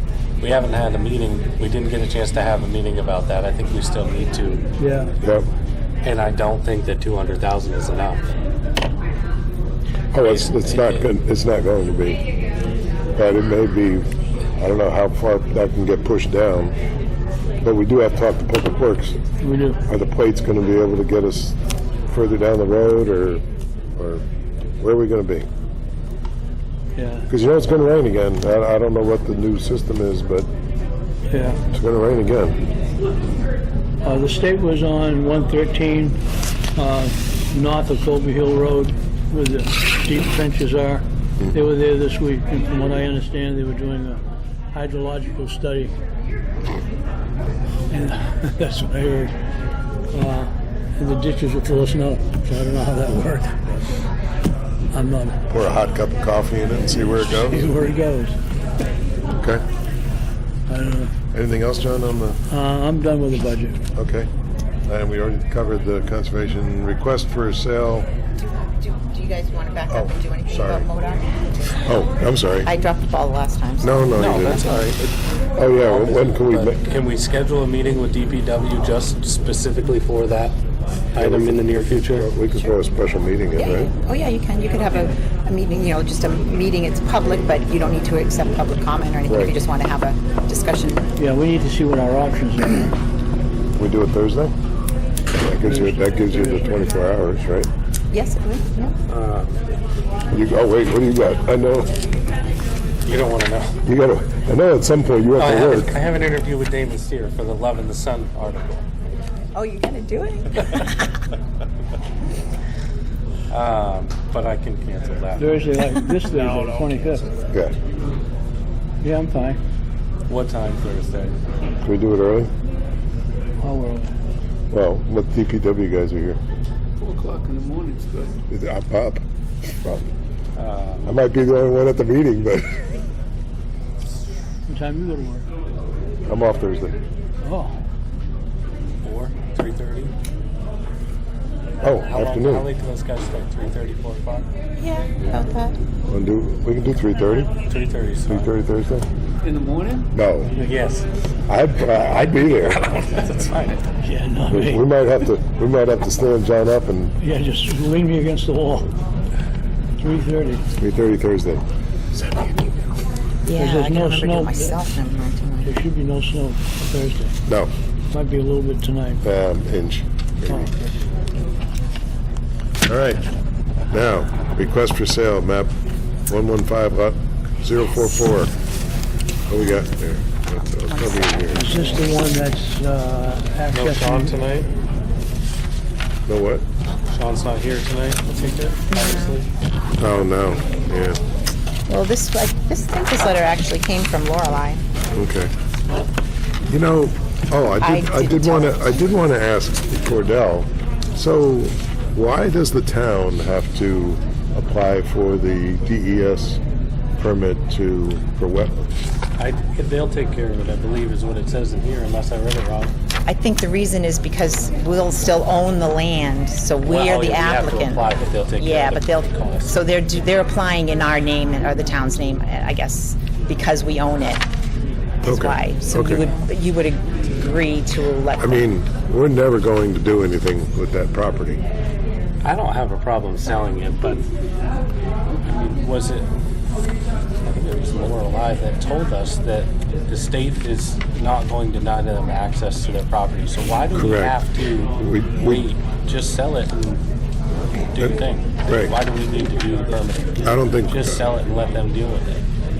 We haven't had a meeting, we didn't get a chance to have a meeting about that. I think we still need to. Yeah. Yep. And I don't think that 200,000 is enough. Oh, it's, it's not good. It's not going to be. But it may be. I don't know how far that can get pushed down. But we do have to talk to Public Works. We do. Are the plates going to be able to get us further down the road, or or where are we going to be? Yeah. Because you know it's going to rain again. I, I don't know what the new system is, but Yeah. it's going to rain again. Uh, the state was on 113 uh, north of Colby Hill Road where the deep trenches are. They were there this week, and from what I understand, they were doing a hydrological study. And that's what I heard. Uh, and the ditches were full of snow, so I don't know how that worked. I'm not Pour a hot cup of coffee in it and see where it sure goes. where it goes. Okay. I don't know. Anything else, John? On the Uh, I'm done with the budget. okay. And we already covered the conservation request for sale. Do, do you guys want to back Oh, sorry. MODOC? Oh, I'm sorry. I dropped the ball last time. so- No, no, No, you that's didn't. all right. Oh, yeah, well, when can we, But ma- Can we schedule a meeting with DPW just specifically for that item in the near future? we could throw a special meeting in, Yeah, right? oh yeah, you can, you could have a, a meeting, you know, just a meeting, it's public, but you don't need to accept public comment or anything, if you Right. just want to have a discussion. Yeah, we need to see what our options are. We do it Thursday? That gives you, that gives you the twenty-four hours, right? Yes, it would, yeah. You, oh, wait, what do you got? I know, You don't want to know. you gotta, I know at some point you I have to have, I work. have an interview with Damon Steer for the Love and the Sun article. Oh, you're gonna do it? Um, but I can cancel that. Thursday, like this Thursday, twenty-fifth. Yeah. Yeah, I'm fine. What time Thursday? Can we do it early? I'll work. Well, what DPW guys are here? Four o'clock in the morning's good. Uh, Is it- I'm up. Well, I might be the only one at the meeting, but What time you go to work? I'm off Thursday. Oh, Four? Three thirty? Oh, How long, how afternoon. late do those guys start? Three thirty, four o'clock? Yeah, about that. Wanna do, we can do three-thirty? Three thirty, Three-thirty Thursday? In the morning? No, Yes. I'd, uh, I'd be there. That's fine. yeah, no, We me. might have to, we might have to stand John up and Yeah, just lean me against the wall. Three thirty. Three thirty Thursday. Yeah, there's I can no remember doing snow. myself never mind tonight. There should be no snow Thursday. No, Might be a little bit tonight. Oh. um, inch. All right. Now, request for sale, map one one five lot zero four four. What we got there? That's- that's probably in here. Is this the one that's uh, No Sean accessing? tonight? No what? Sean's not here tonight, I think it, obviously. Oh, no, yeah, Well, this, like, this, I think this letter actually came from Lorelei. okay. You know, oh, I did, I I did didn't wanna, tell. I did wanna ask Cordell, so why does the town have to apply for the DES permit to, for wetlands? I, they'll take care of it, I believe is what it says in here, unless I read it wrong. I think the reason is because we'll still own the land, so we're Well, oh, the we have to applicant. apply, but they'll take care Yeah, of but the they'll, cost. so they're, do- they're applying in our name, and or the town's name, I guess, because we own it. That's Okay, why. So okay. you would, you would agree to let I mean, we're never going to do anything with that property. I don't have a problem selling it, but I mean, was it? I think it was Lorelei that told us that the state is not going to deny them access to their property. So why do we Correct. have to We- we- wait? Just sell it and do your thing. Right. Why do we need to do the permit? I don't think- Just sell it and let them deal with it.